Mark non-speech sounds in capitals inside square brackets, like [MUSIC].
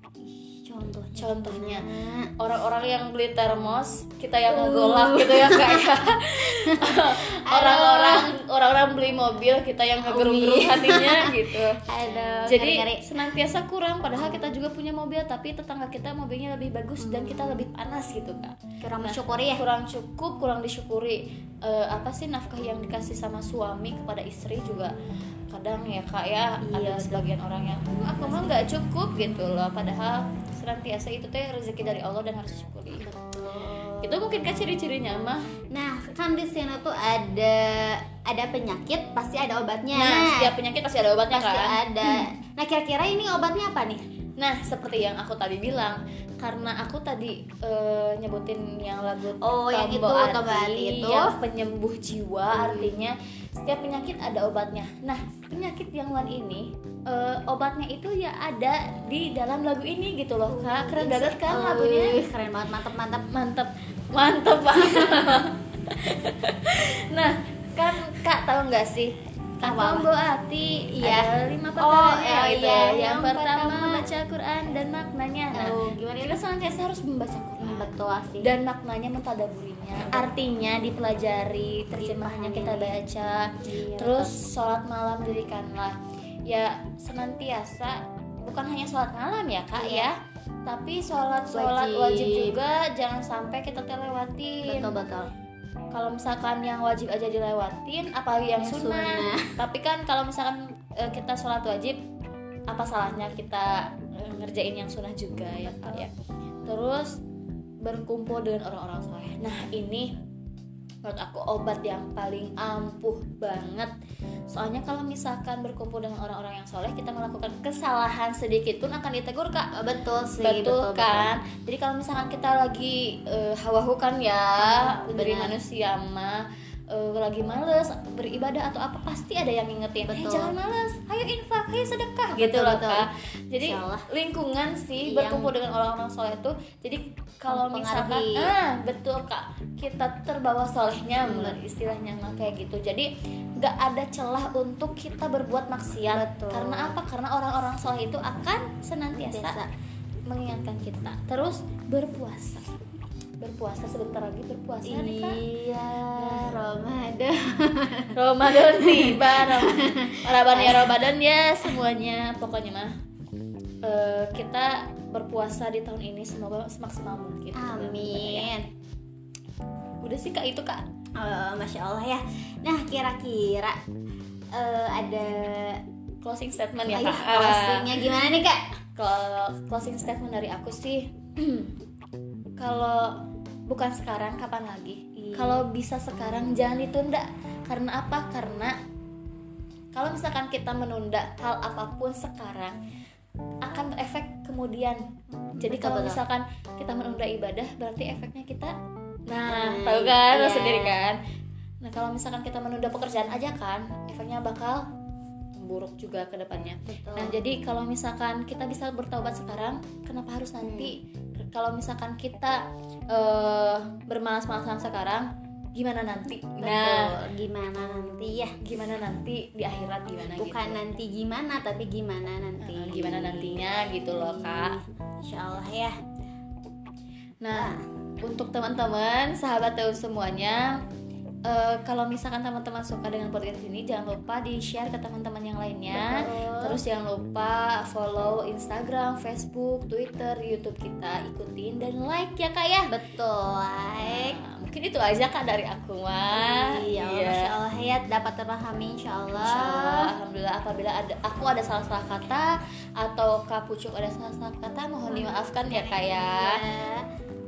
contoh contohnya orang-orang yang beli termos kita yang Uh. ngegolak gitu ya [LAUGHS] kayak orang-orang orang-orang beli mobil kita yang ngegerung-gerung hatinya gitu Aduh, jadi ngeri-ngeri. senantiasa kurang padahal kita juga punya mobil tapi tetangga kita mobilnya lebih bagus dan kita lebih panas gitu kak kurang Nah, mensyukuri ya kurang cukup kurang disyukuri Eh, apa sih nafkah yang dikasih sama suami kepada istri juga kadang ya kak ya ada sebagian orang yang "Hmm, aku mah nggak cukup gitu loh padahal senantiasa itu tuh rezeki dari Allah dan harus disyukuri itu mungkin kak ciri-cirinya mah nah kan di sini tuh ada ada penyakit pasti ada obatnya nah setiap penyakit pasti ada obatnya Ya. pasti kan ada nah kira-kira ini obatnya apa nih Nah, seperti yang aku tadi bilang, karena aku tadi eh, nyebutin yang lagu Oh, yang itu, Arti, Tombo Arti itu. Hmm. yang penyembuh jiwa artinya setiap penyakit ada obatnya. Nah, penyakit yang lain ini eh, obatnya itu ya ada di dalam lagu ini gitu loh. Kak, keren Iya. banget kan Oh, lagunya? Wih, keren banget mantep mantep Mantep. Mantep [LAUGHS] banget. nah, kan Kak tahu nggak sih? Kak Apa? Tombo Arti Iya. ada lima Oh, pertanyaan iya, gitu. iya. Yang, Yang pertama, pertama, baca Quran dan maknanya. Nah, Oh, gimana kita senantiasa harus membaca Quran Hmm, betul sih dan maknanya mentadaburinya, Nah. artinya dipelajari, terjemahannya kita baca. Iya, Terus sholat malam dirikanlah. Ya senantiasa bukan hanya sholat malam ya kak Iya. ya, tapi sholat sholat wajib. Wajib. juga jangan sampai kita terlewatin. betul betul Kalau misalkan yang wajib aja dilewatin, apalagi yang Yang sunnah. sunnah. Tapi kan kalau misalkan eh, kita sholat wajib, apa salahnya kita eh, ngerjain yang sunnah juga ya Kak, ya. Terus berkumpul dengan orang-orang soleh. Nah ini menurut aku obat yang paling ampuh banget. Soalnya kalau misalkan berkumpul dengan orang-orang yang soleh, kita melakukan kesalahan sedikit pun akan ditegur Oh, kak. betul sih Betul, betul. kan. Jadi kalau misalkan kita lagi eh, hawa-hawa kan ya dari Ah, benar. manusia mah eh, lagi males beribadah atau apa pasti ada yang ngingetin. Betul. "Eh, jangan males, ayo infak, ayo sedekah Betul, gitu loh betul. kak. Jadi Insya Allah. lingkungan sih Yang- berkumpul dengan orang-orang soleh itu. Jadi kalau misalkan Mempengaruhi. ah betul kak kita terbawa solehnya Hmm. bener istilahnya mah kayak gitu. Jadi nggak ada celah untuk kita berbuat maksiat Betul. karena apa? Karena orang-orang soleh itu akan senantiasa Biasa. mengingatkan kita terus berpuasa berpuasa sebentar lagi berpuasa nih [LAUGHS] kak Iya, Ramadan. Ramadan tiba Ramadan Ramadan ya Ramadan ya semuanya pokoknya mah eh, kita berpuasa di tahun ini semoga semaksimal mungkin Amin. udah sih kak itu kak Eh, Masya Allah ya. Nah, kira-kira eh, ada closing statement ya Ayah, kak closingnya Iya, gimana nih kak? kalau closing statement dari aku sih [CLEARS THROAT] kalau bukan sekarang kapan lagi Iya. kalau bisa sekarang jangan ditunda karena apa karena kalau misalkan kita menunda hal apapun sekarang akan berefek kemudian jadi Betul, kalau betul. misalkan kita menunda ibadah berarti efeknya kita nah Nah, tahu kan lo iya. sendiri kan nah kalau misalkan kita menunda pekerjaan aja kan efeknya bakal buruk juga ke depannya Betul. Nah, jadi kalau misalkan kita bisa bertaubat sekarang, kenapa harus nanti? Hmm. Kalau misalkan kita eh bermalas-malasan sekarang, gimana nanti? Betul. Nah, gimana nanti ya? gimana nanti di akhirat gimana Bukan gitu? nanti gimana, tapi gimana nanti? Eh, gimana nantinya gitu loh, Kak. Masya Allah ya. Nah, untuk teman-teman, sahabat Teus semuanya, eh, kalau misalkan teman-teman suka dengan podcast ini, jangan lupa di-share ke teman-teman yang lainnya. Betul. Terus jangan lupa follow Instagram, Facebook, Twitter, YouTube kita, ikutin dan like ya kak ya. Betul. Like. Nah, mungkin itu aja kak dari aku mah. Iya, Masya Allah ya. Dapat terpahami Insya Allah. Ah, Insya Allah, Ah, Alhamdulillah apabila ada aku ada salah-salah kata atau Kak Pucuk ada salah-salah kata Nah, mohon dimaafkan ya kak ya. Ya.